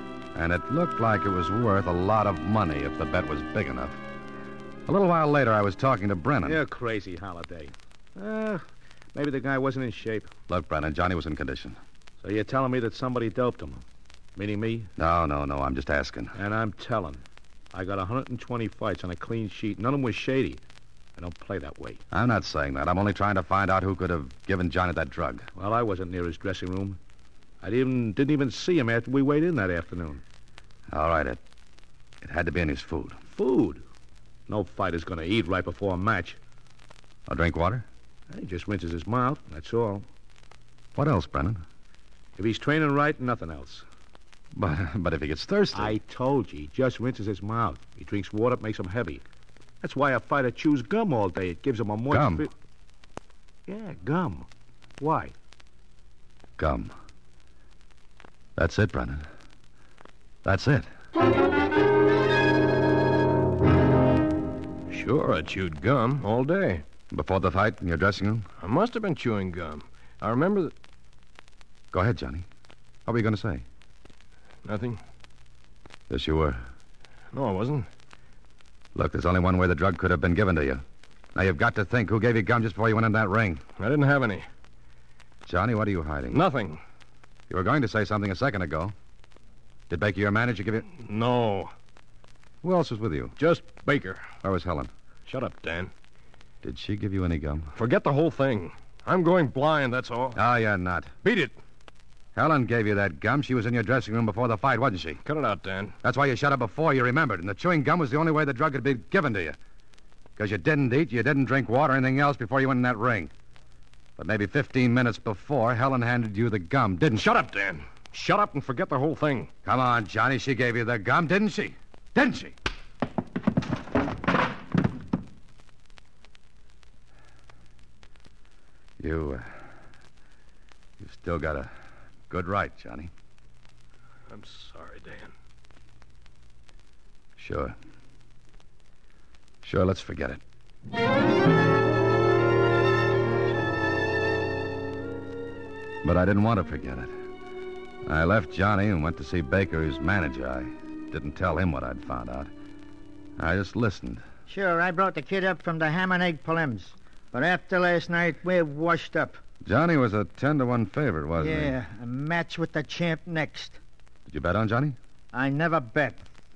And it looked like it was worth a lot of money if the bet was big enough. A little while later, I was talking to Brennan. You're crazy, Holiday. Uh, maybe the guy wasn't in shape. Look, Brennan, Johnny was in condition. So you're telling me that somebody doped him? Meaning me? No, no, no. I'm just asking. And I'm telling. I got 120 fights on a clean sheet. None of them was shady. I don't play that way. I'm not saying that. I'm only trying to find out who could have given Johnny that drug. Well, I wasn't near his dressing room. I didn't, didn't even see him after we weighed in that afternoon. All right, it, it had to be in his food. Food? No fighter's going to eat right before a match. I'll drink water? He just rinses his mouth, that's all. What else, Brennan? If he's training right, nothing else. But, but if he gets thirsty. I told you, he just rinses his mouth. He drinks water, it makes him heavy. That's why a fighter chews gum all day. It gives him a moist. Gum? Fit. Yeah, gum. Why? Gum. That's it, Brennan. That's it. Sure, I chewed gum all day. Before the fight in your dressing room? I must have been chewing gum. I remember that. Go ahead, Johnny. What were you going to say? Nothing. Yes, you were. No, I wasn't. Look, there's only one way the drug could have been given to you. Now, you've got to think who gave you gum just before you went in that ring. I didn't have any. Johnny, what are you hiding? Nothing. You were going to say something a second ago. Did Baker, your manager, give you. No. Who else was with you? Just Baker. Where was Helen? Shut up, Dan. Did she give you any gum? Forget the whole thing. I'm going blind, that's all. No, you're Oh, not. Beat it. Helen gave you that gum. She was in your dressing room before the fight, wasn't she? Cut it out, Dan. That's why you shut up before you remembered. And the chewing gum was the only way the drug could be given to you. Because you didn't eat, you didn't drink water, or anything else before you went in that ring. But maybe 15 minutes before, Helen handed you the gum, didn't she? Shut up, Dan. Shut up and forget the whole thing. Come on, Johnny. She gave you the gum, didn't she? Didn't she? You. Uh, you still got a good right, Johnny. I'm sorry, Dan. Sure. Sure, let's forget it. But I didn't want to forget it. I left Johnny and went to see Baker, who's manager. I didn't tell him what I'd found out. I just listened. Sure, I brought the kid up from the ham and egg polims. But after last night, we're washed up. Johnny was a 10 to 1 favorite, wasn't he? yeah, a match with the champ next. Did you bet on Johnny? I never bet.